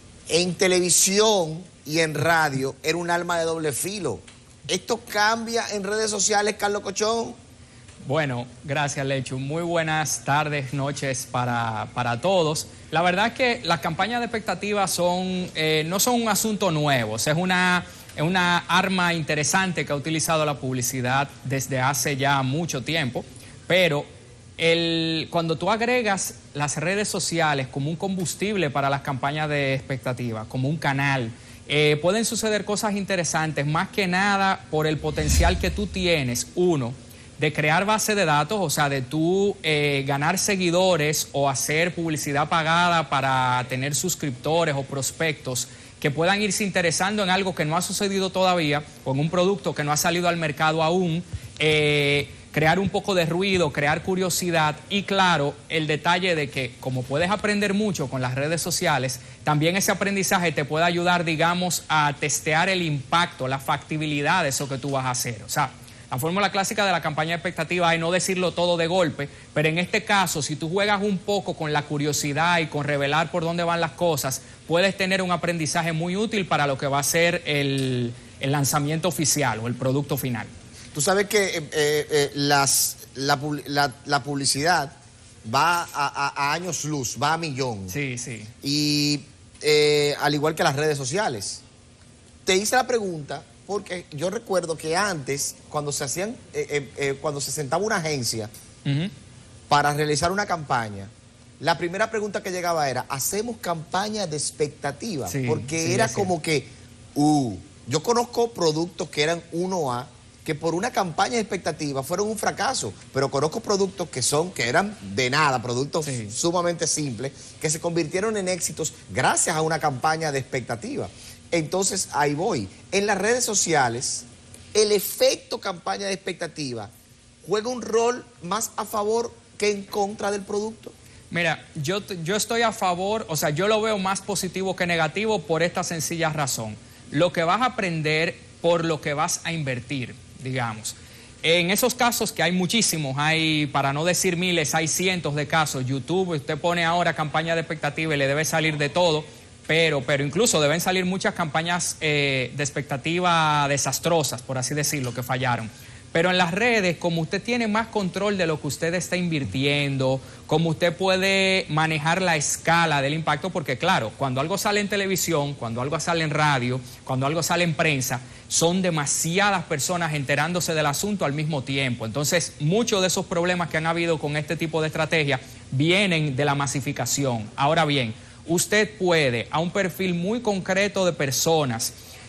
En televisión y en radio era un alma de doble filo. ¿Esto cambia en redes sociales, Carlos Cochón? Bueno, gracias Lechu. Muy buenas tardes, noches para, todos. La verdad es que las campañas de expectativa son, eh, no son un asunto nuevo, es una, es una arma interesante que ha utilizado la publicidad desde hace ya mucho tiempo, pero el, cuando tú agregas las redes sociales como un combustible para las campañas de expectativa, como un canal, eh, pueden suceder cosas interesantes, más que nada por el potencial que tú tienes, uno, de crear base de datos, o sea, de tú eh, ganar seguidores o hacer publicidad pagada para tener suscriptores o prospectos que puedan irse interesando en algo que no ha sucedido todavía o en un producto que no ha salido al mercado aún, eh, crear un poco de ruido, crear curiosidad y claro, el detalle de que como puedes aprender mucho con las redes sociales, también ese aprendizaje te puede ayudar, digamos, a testear el impacto, la factibilidad de eso que tú vas a hacer. O sea, la fórmula clásica de la campaña de expectativa es no decirlo todo de golpe, pero en este caso, si tú juegas un poco con la curiosidad y con revelar por dónde van las cosas, puedes tener un aprendizaje muy útil para lo que va a ser el, lanzamiento oficial o el producto final. Tú sabes que eh, eh, eh, las, la, publicidad va a, años luz, va a millón. Sí, sí. Y al igual que las redes sociales. Te hice la pregunta porque yo recuerdo que antes, cuando se hacían, eh, eh, eh, cuando se sentaba una agencia para realizar una campaña, la primera pregunta que llegaba era, ¿hacemos campaña de expectativa? porque era como que, uh, yo conozco productos que eran 1A, que por una campaña de expectativa fueron un fracaso, pero conozco productos que son, que eran de nada, productos sumamente simples, que se convirtieron en éxitos gracias a una campaña de expectativa. Entonces, ahí voy. En las redes sociales, el efecto campaña de expectativa juega un rol más a favor que en contra del producto. Mira, yo, yo estoy a favor, o sea, yo lo veo más positivo que negativo por esta sencilla razón. Lo que vas a aprender por lo que vas a invertir, digamos. En esos casos, que hay muchísimos, hay, para no decir miles, hay cientos de casos. YouTube, usted pone ahora campaña de expectativa y le debe salir de todo pero, pero incluso deben salir muchas campañas eh, de expectativa desastrosas, por así decirlo, que fallaron. Pero en las redes, como usted tiene más control de lo que usted está invirtiendo, como usted puede manejar la escala del impacto, porque claro, cuando algo sale en televisión, cuando algo sale en radio, cuando algo sale en prensa, son demasiadas personas enterándose del asunto al mismo tiempo. Entonces, muchos de esos problemas que han habido con este tipo de estrategia vienen de la masificación. Ahora bien, usted puede a un perfil muy concreto de personas